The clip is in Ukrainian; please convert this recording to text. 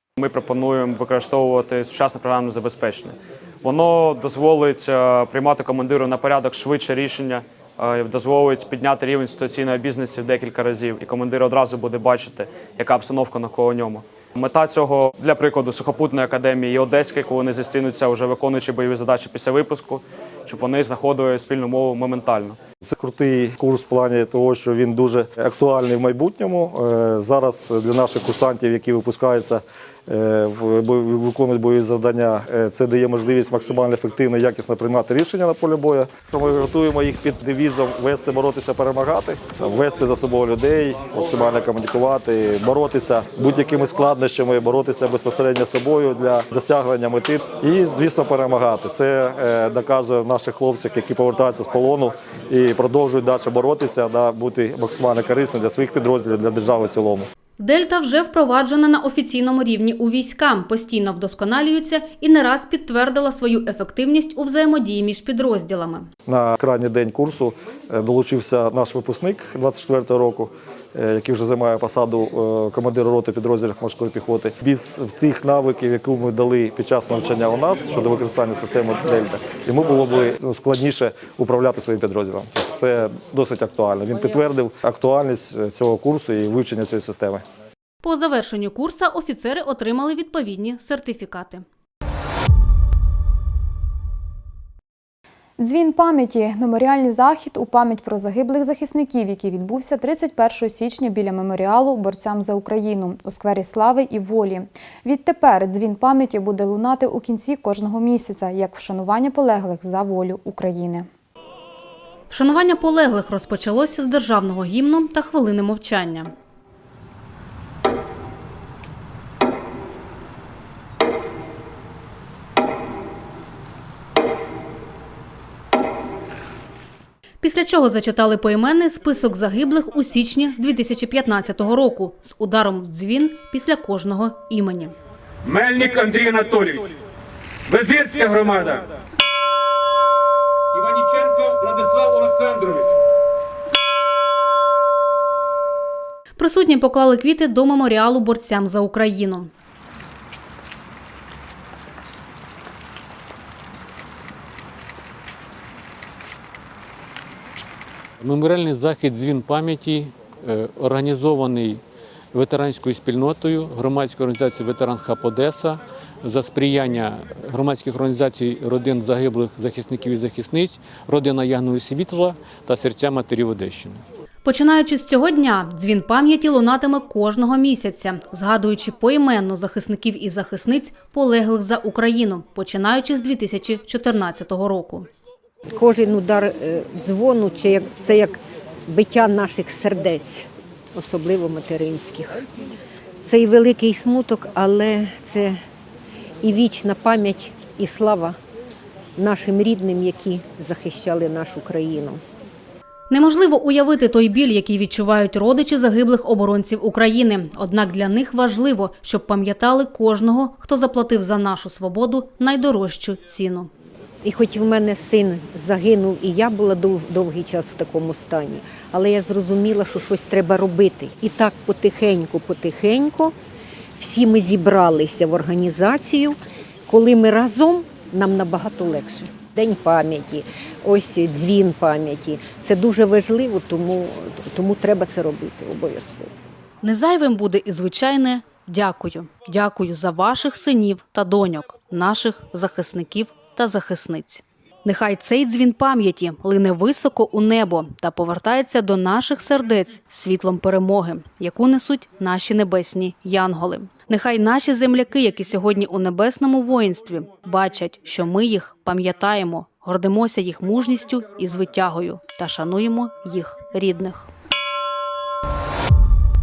Ми пропонуємо використовувати сучасне програмне забезпечення. Воно дозволить приймати командиру на порядок швидше рішення, е, дозволить підняти рівень ситуаційного бізнесу в декілька разів, і командир одразу буде бачити, яка обстановка навколо ньому. Мета цього для прикладу сухопутної академії і Одеської, коли вони зустрінуться вже виконуючи бойові задачі після випуску, щоб вони знаходили спільну мову моментально. Це крутий курс в плані того, що він дуже актуальний в майбутньому. Е, Зараз для наших курсантів, які випускаються, е, в- виконують бойові завдання, е, це дає можливість максимально ефективно і якісно приймати рішення на полі бою. Ми готуємо їх під девізом вести, боротися, перемагати, вести за собою людей, максимально комунікувати, боротися будь-якими складнощами, боротися безпосередньо з собою для досягнення мети і, звісно, перемагати. Це доказує наших хлопців, які повертаються з полону і продовжують далі боротися, да, бути максимально корисними для своїх підрозділів, для держави в цілому. Дельта вже впроваджена на офіційному рівні у військам, постійно вдосконалюється і не раз підтвердила свою ефективність у взаємодії між підрозділами. На крайній день курсу е, долучився наш випускник 24-го року, який вже займає посаду е, командира роти підрозділів морської піхоти. Без тих навиків, які ми дали під час навчання у нас щодо використання системи Дельта, йому було б ну, складніше управляти своїм підрозділом. Тобто Це досить актуально. Він підтвердив актуальність е, цього курсу і вивчення цієї системи. По завершенню курса офіцери отримали відповідні сертифікати. Дзвін пам'яті меморіальний захід у пам'ять про загиблих захисників, який відбувся 31 січня біля меморіалу борцям за Україну у сквері Слави і Волі. Відтепер дзвін пам'яті буде лунати у кінці кожного місяця як вшанування полеглих за волю України. Вшанування полеглих розпочалося з державного гімну та хвилини мовчання. Після чого зачитали поіменний список загиблих у січні з 2015 року з ударом в дзвін після кожного імені. Мельник Андрій Анатолійович, Безирська громада, Іваніченко Владислав Олександрович. Присутні поклали квіти до меморіалу борцям за Україну. Меморіальний захід Дзвін пам'яті е, організований ветеранською спільнотою громадською організацією Ветеран Хаб Одеса за сприяння громадських організацій родин загиблих захисників і захисниць, родина Ягної Світла та серця матерів Одещини. Починаючи з цього дня, дзвін пам'яті лунатиме кожного місяця, згадуючи поіменно захисників і захисниць, полеглих за Україну, починаючи з 2014 року. Кожен удар е, дзвону як, це як биття наших сердець, особливо материнських. Це і великий смуток, але це і вічна пам'ять, і слава нашим рідним, які захищали нашу країну. Неможливо уявити той біль, який відчувають родичі загиблих оборонців України. Однак для них важливо, щоб пам'ятали кожного, хто заплатив за нашу свободу найдорожчу ціну. І хоч в мене син загинув, і я була дов- довгий час в такому стані, але я зрозуміла, що щось треба робити. І так потихеньку, потихеньку всі ми зібралися в організацію. Коли ми разом, нам набагато легше. День пам'яті, ось дзвін пам'яті. Це дуже важливо, тому, тому треба це робити обов'язково. Незайвим буде і звичайне дякую. Дякую за ваших синів та доньок, наших захисників та захисниць. Нехай цей дзвін пам'яті лине високо у небо та повертається до наших сердець світлом перемоги, яку несуть наші небесні янголи. Нехай наші земляки, які сьогодні у небесному воїнстві, бачать, що ми їх пам'ятаємо, гордимося їх мужністю і звитягою та шануємо їх рідних.